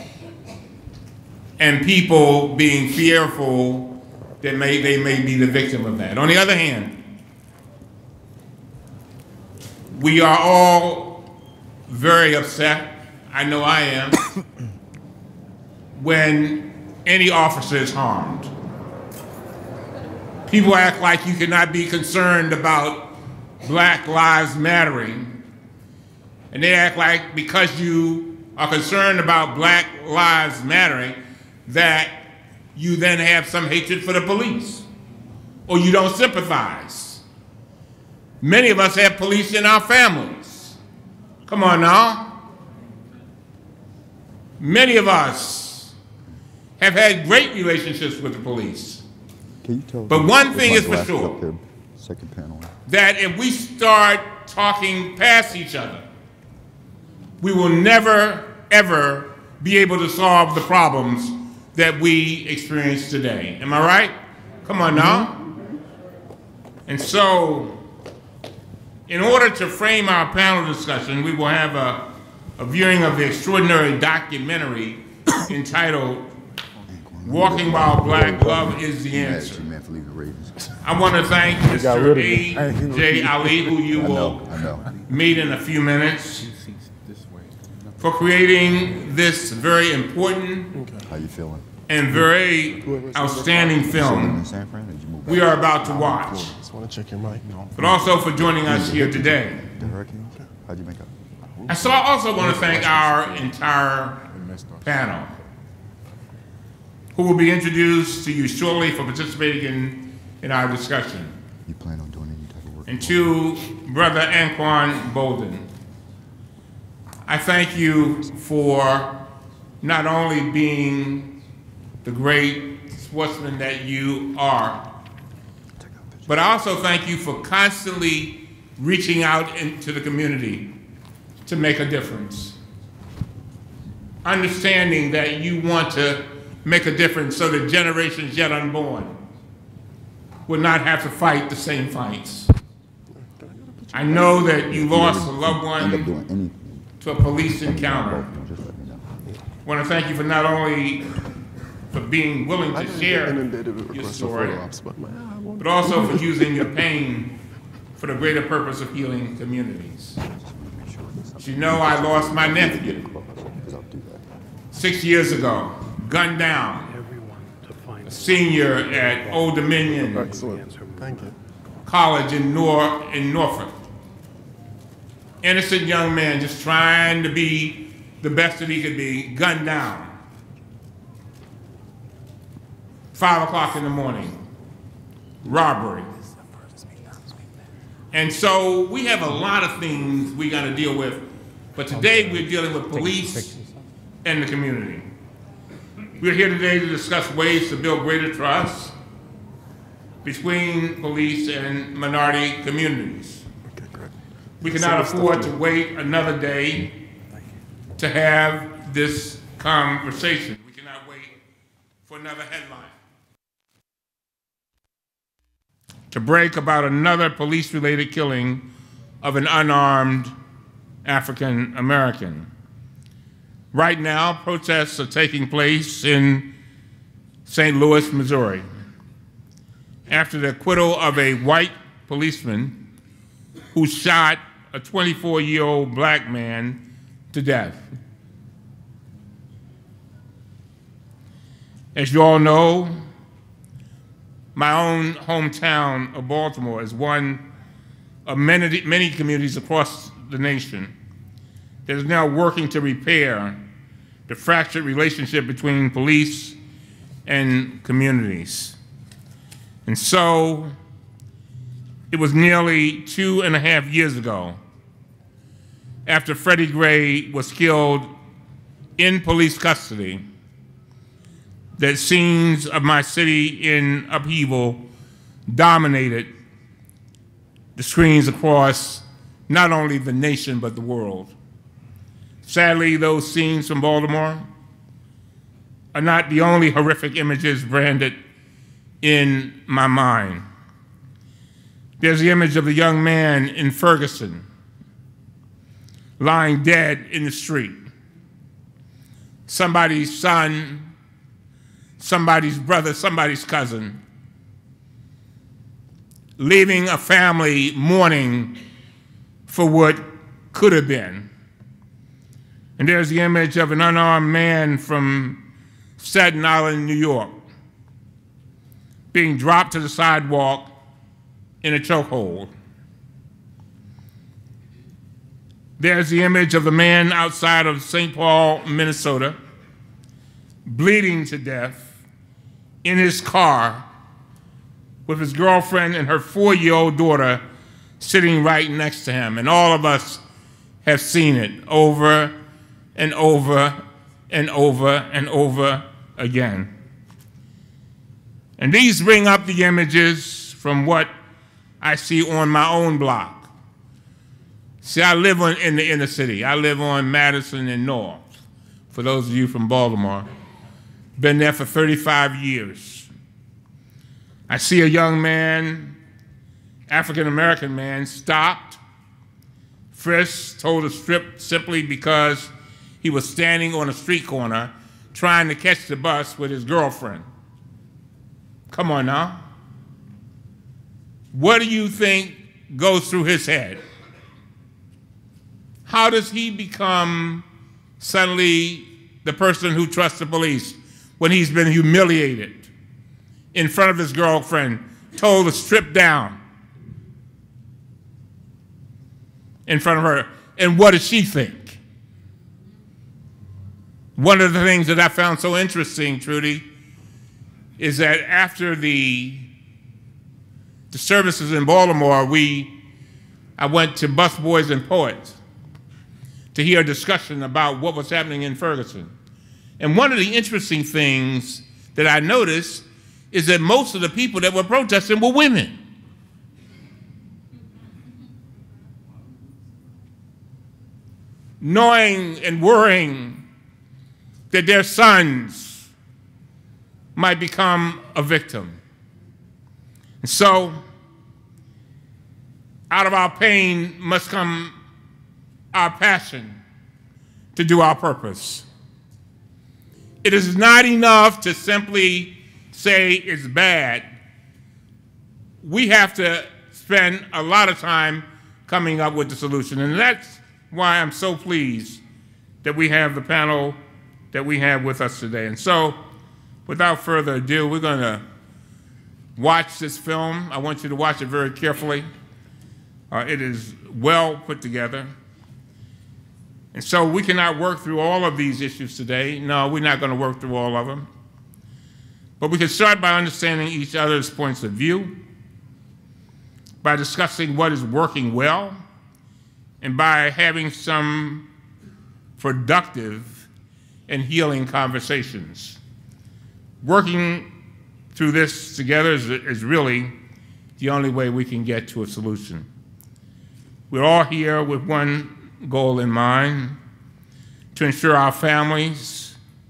and people being fearful that may, they may be the victim of that? On the other hand, we are all very upset, I know I am, when any officer is harmed. People act like you cannot be concerned about Black Lives Mattering, and they act like because you are concerned about Black Lives Mattering, that you then have some hatred for the police, or you don't sympathize. Many of us have police in our families. Come on now. Many of us have had great relationships with the police. Can you tell? But one thing is for sure. there, Second panel. that if we start talking past each other, we will never, ever be able to solve the problems that we experience today. Am I right? Come on now. Mm-hmm. And so, in order to frame our panel discussion, we will have a, a viewing of the extraordinary documentary entitled Walking While Black Love is the Mad Answer. you, man, for leaving the Ravens. I want to thank Mr. rid. A.J. Ali, who you I will know, I know. meet in a few minutes, for creating this very important How you feeling? and very outstanding film in San Fran? or Did you move we are about to watch, Just want to check your mic. but also for joining us here today. The hurricane? How'd you make out? I so I also want to thank our entire panel, who will be introduced to you shortly for participating in, in our discussion. You plan on doing any type of work? and to Brother Anquan Boldin. I thank you for not only being the great sportsman that you are, but I also thank you for constantly reaching out into the community to make a difference. Understanding that you want to make a difference so that generations yet unborn will not have to fight the same fights. I know that you lost a loved one? To a police encounter. Just let me know. I want to thank you for not only for being willing to share get inundated with your story, but man, ah, I won't. but also for using your pain for the greater purpose of healing communities. As you know, I lost my nephew Because I'll do that. six years ago, gunned down, everyone to find a senior at Old Dominion Excellent. Thank you. College in Nor in Norfolk. Innocent young man just trying to be the best that he could be, gunned down. Five o'clock in the morning. Robbery. And so we have a lot of things we got to deal with, but today we're dealing with police and the community. We're here today to discuss ways to build greater trust between police and minority communities. We cannot afford to wait another day to have this conversation. We cannot wait for another headline. To break about another police-related killing of an unarmed African American. Right now, protests are taking place in St. Louis, Missouri after the acquittal of a white policeman who shot a 24 year old black man to death. As you all know, my own hometown of Baltimore is one of many, many communities across the nation that is now working to repair the fractured relationship between police and communities. And so it was nearly two and a half years ago after Freddie Gray was killed in police custody that scenes of my city in upheaval dominated the screens across not only the nation but the world. Sadly, those scenes from Baltimore are not the only horrific images branded in my mind. There's the image of a young man in Ferguson lying dead in the street. Somebody's son, somebody's brother, somebody's cousin, leaving a family mourning for what could have been. And there's the image of an unarmed man from Staten Island, New York, being dropped to the sidewalk in a chokehold. There's the image of a man outside of St. Paul, Minnesota, bleeding to death in his car with his girlfriend and her four year old daughter sitting right next to him. And all of us have seen it over and over and over and over again. And these bring up the images from what I see on my own block. See, I live on, in the inner city. I live on Madison and North, for those of you from Baltimore. Been there for 35 years. I see a young man, African American man, stopped, frisked, told to strip simply because he was standing on a street corner trying to catch the bus with his girlfriend. Come on now. What do you think goes through his head? How does he become suddenly the person who trusts the police when he's been humiliated in front of his girlfriend, told to strip down in front of her? And what does she think? One of the things that I found so interesting, Trudy, is that after the the services in Baltimore, we, I went to Busboys and Poets to hear a discussion about what was happening in Ferguson. And one of the interesting things that I noticed is that most of the people that were protesting were women. Knowing and worrying that their sons might become a victim. And so, out of our pain must come our passion to do our purpose. it is not enough to simply say it's bad. We have to spend a lot of time coming up with the solution. And that's why I'm so pleased that we have the panel that we have with us today. And so, without further ado, we're going to watch this film. I want you to watch it very carefully. Uh, it is well put together. And so we cannot work through all of these issues today. No, we're not going to work through all of them. But we can start by understanding each other's points of view, by discussing what is working well, and by having some productive and healing conversations. Working through this together is, is really the only way we can get to a solution. We're all here with one goal in mind to ensure our families,